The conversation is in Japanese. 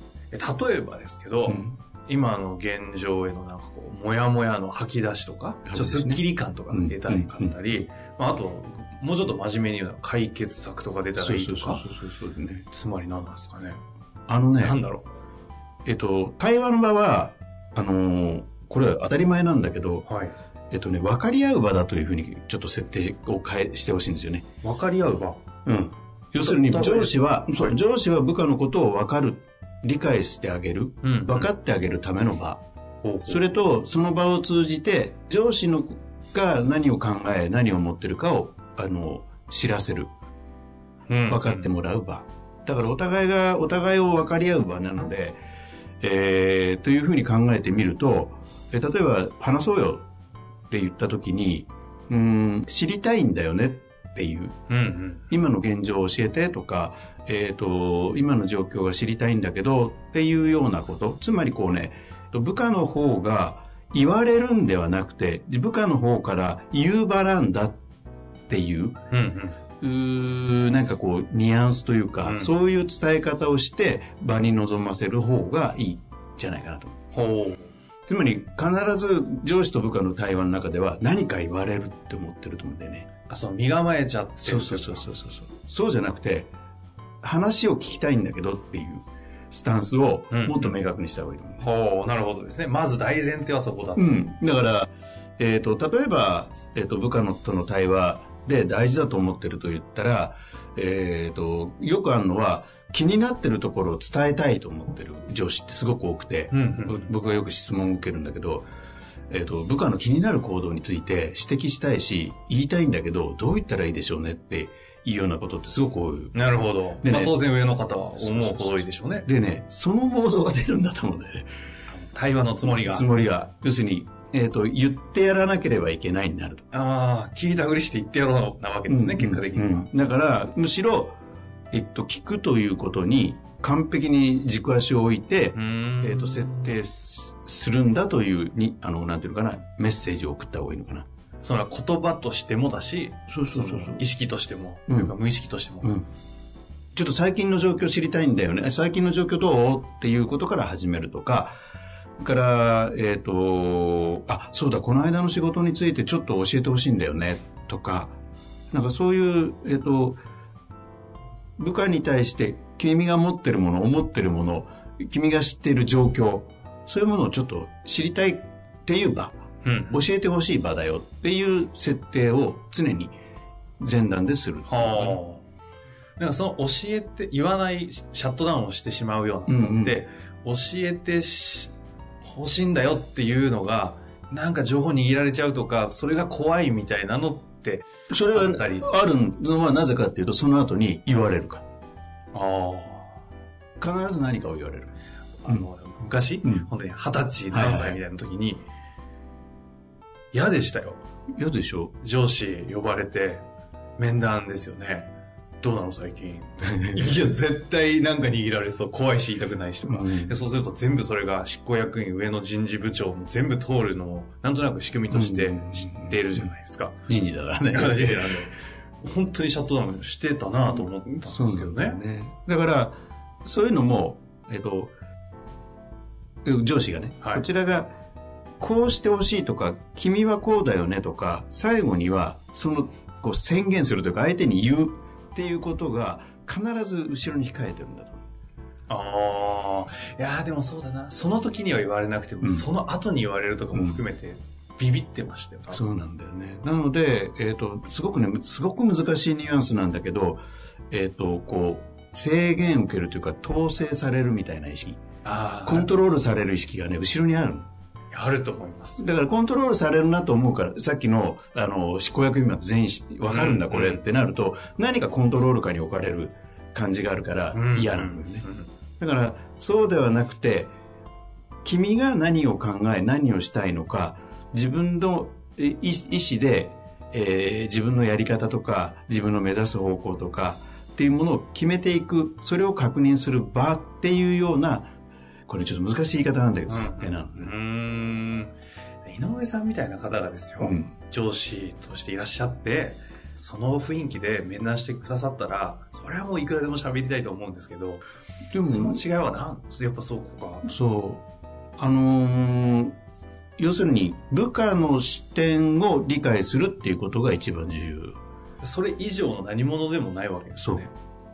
え例えばですけど、うん今の現状へのなんかこう、もやもやの吐き出しとか、ちょっとスッキリ感とか出たりかったり、まあ、あと、もうちょっと真面目に言うのは解決策とか出たらいいとか。つまり何なんですかね。あのね、なんだろえっと、対話の場は、あのーこれは当たり前なんだけど、う。はい。えっとね、分かり合う場だというふうにちょっと設定を変えしてほしいんですよね。分かり合う場。うん。要するにた上司は、そうはい上司は部下のことを分かる、理解してあげる、うん分かってあげるための場。それと、その場を通じて、上司のが何を考え、何を持ってるかを、あの、知らせる。うん分かってもらう場。だからお互いが、お互いを分かり合う場なので、えー、というふうに考えてみると、え例えば話そうよって言った時に、うーん、知りたいんだよねっていう、うんうん。今の現状を教えてとか、えっ、と、今の状況が知りたいんだけどっていうようなこと、つまりこうね、部下の方が言われるんではなくて、部下の方から言う場なんだっていう、うんうん。うーなんかこう、ニュアンスというか、うんそういう伝え方をして場に臨ませる方がいいんじゃないかなと。ほう。つまり、必ず上司と部下の対話の中では何か言われるって思ってると思うんだよね。あ、そう、身構えちゃってるそうそうそうそうそう。そうじゃなくて、話を聞きたいんだけどっていうスタンスをうんもっと明確にした方がいいと思う、ほう、なるほどですね。まず大前提はそこだ。うん。だから、えっ、と、例えば、えっ、と、部下のとの対話で大事だと思ってると言ったら、えっ、と、よくあるのは、気になってるところを伝えたいと思ってる上司ってすごく多くて、うんうん僕がよく質問を受けるんだけど、えっ、と、部下の気になる行動について指摘したいし、言いたいんだけど、どう言ったらいいでしょうねっていうようなことってすごく多い。なるほど。でねまあ当然上の方は思うほどいいでしょうね。でね、そのモードが出るんだと思うんだよね。対話のつもりが。つもりが。要するに、えっ、と、言ってやらなければいけないになると。ああ、聞いたふりして言ってやろうなわけですね、結果的には。うんだから、むしろ、えっと、聞くということに完璧に軸足を置いて、んえっと、設定すするんだというに、あの、なんていうのかな、メッセージを送った方がいいのかな。その言葉としてもだし、そうそうそう意識としても、うんというか無意識としても。うん。ちょっと最近の状況知りたいんだよね。最近の状況どうっていうことから始めるとか、それから、えっ、と、あ、そうだ、この間の仕事についてちょっと教えてほしいんだよね、とか、なんかそういう、えっ、と、部下に対して君が持ってるもの、思ってるもの、君が知っている状況、そういうものをちょっと知りたいっていう場、うん。教えてほしい場だよっていう設定を常に前段でする。はあ。なんかその教えて、言わない、シャットダウンをしてしまうようなのって、教えてし欲しいんだよっていうのが、なんか情報握られちゃうとか、それが怖いみたいなのって、それはあったりあるのはなぜかっていうと、その後に言われるかあら。必ず何かを言われる。あ。あの、昔、うん本当に二十歳何歳みたいな時に、嫌でしたよ。嫌でしょ？上司呼ばれて、面談ですよね。どうなの最近？いや、絶対なんか握られそう。怖いし言いたくないしとか。うんでそうすると全部それが執行役員上の人事部長も全部通るのをなんとなく仕組みとして知っているじゃないですか。人事だからね。人事なんで。本当にシャットダウンしてたなと思ったんですけどそうなんね。だよね。だから、そういうのも、えっと、上司がね、はいこちらが、こうしてほしいとか、君はこうだよねとか、最後には、その、こう宣言するというか、相手に言うっていうことが、必ず後ろに控えてるんだと。ああ。いやーでもそうだな。その時には言われなくても、うんその後に言われるとかも含めて、ビビってましたよ。そうなんだよね。なので、えっ、と、すごくね、すごく難しいニュアンスなんだけど、えっ、と、こう、制限を受けるというか、統制されるみたいな意識。コントロールされる意識がね、後ろにあるの。あると思います。だからコントロールされるなと思うから、さっきの、あの、執行役員は全員わかるんだ、うんこれってなると、何かコントロール下に置かれる感じがあるからうん嫌なのよね。うんだから、そうではなくて、君が何を考え、何をしたいのか、自分の意思で、えー自分のやり方とか、自分の目指す方向とか、っていうものを決めていく、それを確認する場っていうような、これちょっと難しい言い方なんだけど、設定なのね。ん。井上さんみたいな方がですよ、うん上司としていらっしゃって、その雰囲気で面談してくださったら、それはもういくらでも喋りたいと思うんですけど、でもその違いは何？やっぱそうか。そう。あのー要するに部下の視点を理解するっていうことが一番重要。それ以上の何者でもないわけですね。